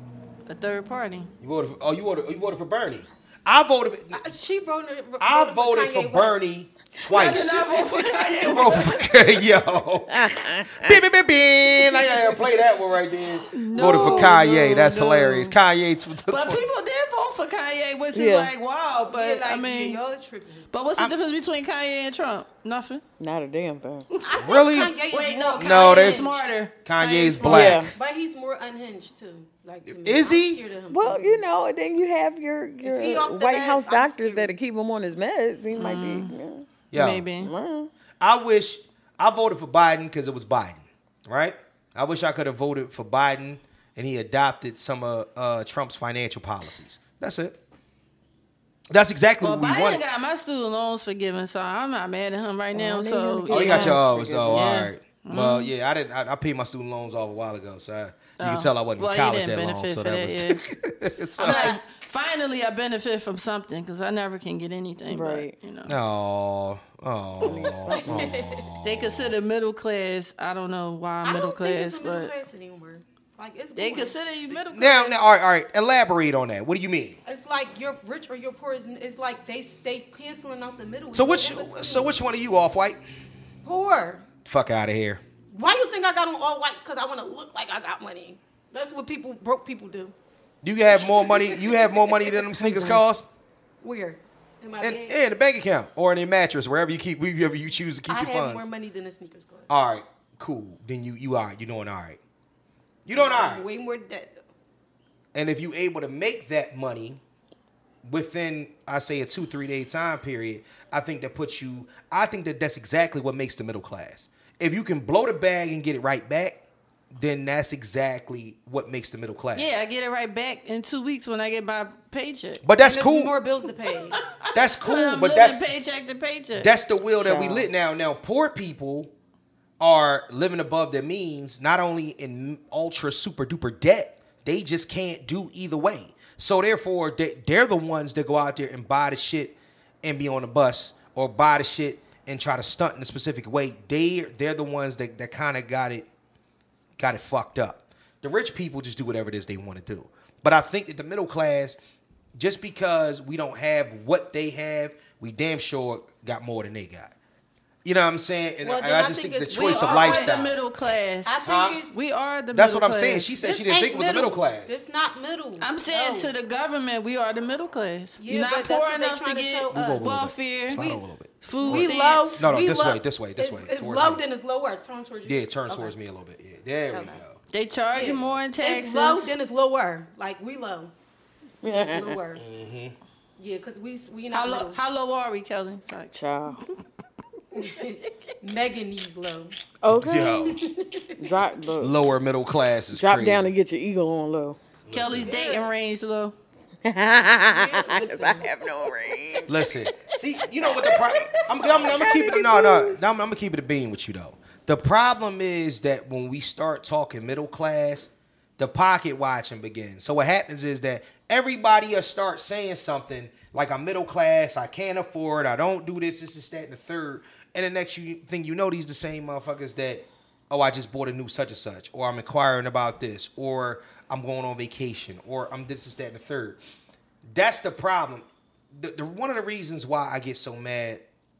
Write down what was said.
A third party. You voted. For, oh, you voted. You voted for Bernie. I voted. she voted. I voted for Kanye West. Bernie twice. I vote for Kanye. Bro, yo, beep, beep, beep, beep. I gotta play that one right there. voted for Kanye. no, That's no. hilarious. Kanye. T- But people did vote for Kanye, which Yeah. is like wow. But Like, I mean, y'all tripping. but what's the difference between Kanye and Trump? Nothing. Not a damn thing. really? Kanye is Wait, more- no. Kanye No, is there's- smarter. Kanye's smarter. black. Yeah. but he's more unhinged too. Like to me. Is I'm he? scared of him Well, sometimes. you know, and then you have your your he off the White meds, House I'm doctors scared. that keep him on his meds. He might be. yeah. Yo, Maybe. I wish I voted for Biden because it was Biden, right? I wish I could have voted for Biden and he adopted some of uh, Trump's financial policies. That's it. That's exactly Well, what we Biden wanted. got my student loans forgiven, so I'm not mad at him right I knew now. you so were oh, you yeah. got your oh, so, Yeah. all right. Mm-hmm. Well, yeah, I didn't. I, I paid my student loans off a while ago, so I, you can tell I wasn't Oh. Well, in you college didn't that long. benefit So for that was. so, I'm like, finally, I benefit from something because I never can get anything. Right. But, you know, oh, oh, they consider middle class. I don't know why I middle don't think class, it's a middle but class anymore. Like it's they boring. consider you middle class. now, now, all right, all right. Elaborate on that. What do you mean? It's like you're rich or you're poor. It's- It's like they they canceling out the middle. So It's which, in between. so which one are you off white? poor? Fuck out of here. Why you think I got on all whites? Because I want to look like I got money. That's what people broke people do. You have more money. You have more money than them sneakers cost, Where? In my and bag? in a bank account or in a mattress, wherever you keep, wherever you choose to keep I your have funds. Oh, more money than the sneakers cost. All right, cool. Then you you are you doing all right. You doing all right. Way more debt. And if you able to make that money within, I say a two three day time period, I think that puts you. I think that that's exactly what makes the middle class. If you can blow the bag and get it right back, then that's exactly what makes the middle class. Yeah, I get it right back in two weeks when I get my paycheck. But that's There's cool. More bills to pay. that's But cool. I'm But living that's paycheck to paycheck. that's the will that we Child. lit now. Now, poor people are living above their means, not only in ultra super duper debt, they just can't do either way. So therefore, they, they're the ones that go out there and buy the shit and be on the bus or buy the shit and try to stunt in a specific way. They they're the ones that, that kind of got it got it fucked up. The rich people just do whatever it is they want to do. But I think that the middle class, just because we don't have what they have, we damn sure got more than they got. You know what I'm saying? And Well, I, then I I just think think, the it's- we choice of are are lifestyle. the middle class. I think it's, we are the That's middle what I'm class. saying. She said this she didn't think ain't it was a middle class. This not middle. I'm saying No. to the government, we are the middle class. Yeah, You're but not that's poor what they enough to trying to get tell us. Move over a little bit. welfare, Slide over a little bit. food We stamps. low. No, no, we this low. way, this way, this It's- way, It's towards low, me. then it's lower. Turn towards you. Yeah, it turns Okay. towards me a little bit. Yeah, there we Okay. go. They charge you more in It's taxes. low, then it's lower. Like we low. Uh-uh. It's lower. Mm-hmm. Yeah, cause we we how not low? low. How low are we, Kelly? Sorry. Child. Megan needs low. Okay. Yo, Drop look, lower middle class is drop crazy. down and get your ego on low. Kelly's dating range low. I have no range. Listen, see, you know what the problem? I'm, I'm, I'm gonna keep it. No, no, no I'm, gonna keep it a bean with you though. The problem is that when we start talking middle class, the pocket watching begins. So what happens is that everybody will start saying something like, "I'm middle class. I can't afford. I don't do this. This is that and the third. And the next you, thing you know, these the same motherfuckers that, oh, I just bought a new such and such, or I'm inquiring about this, or I'm going on vacation, or I'm this is that and the third. That's the problem. The, the one of the reasons why I get so mad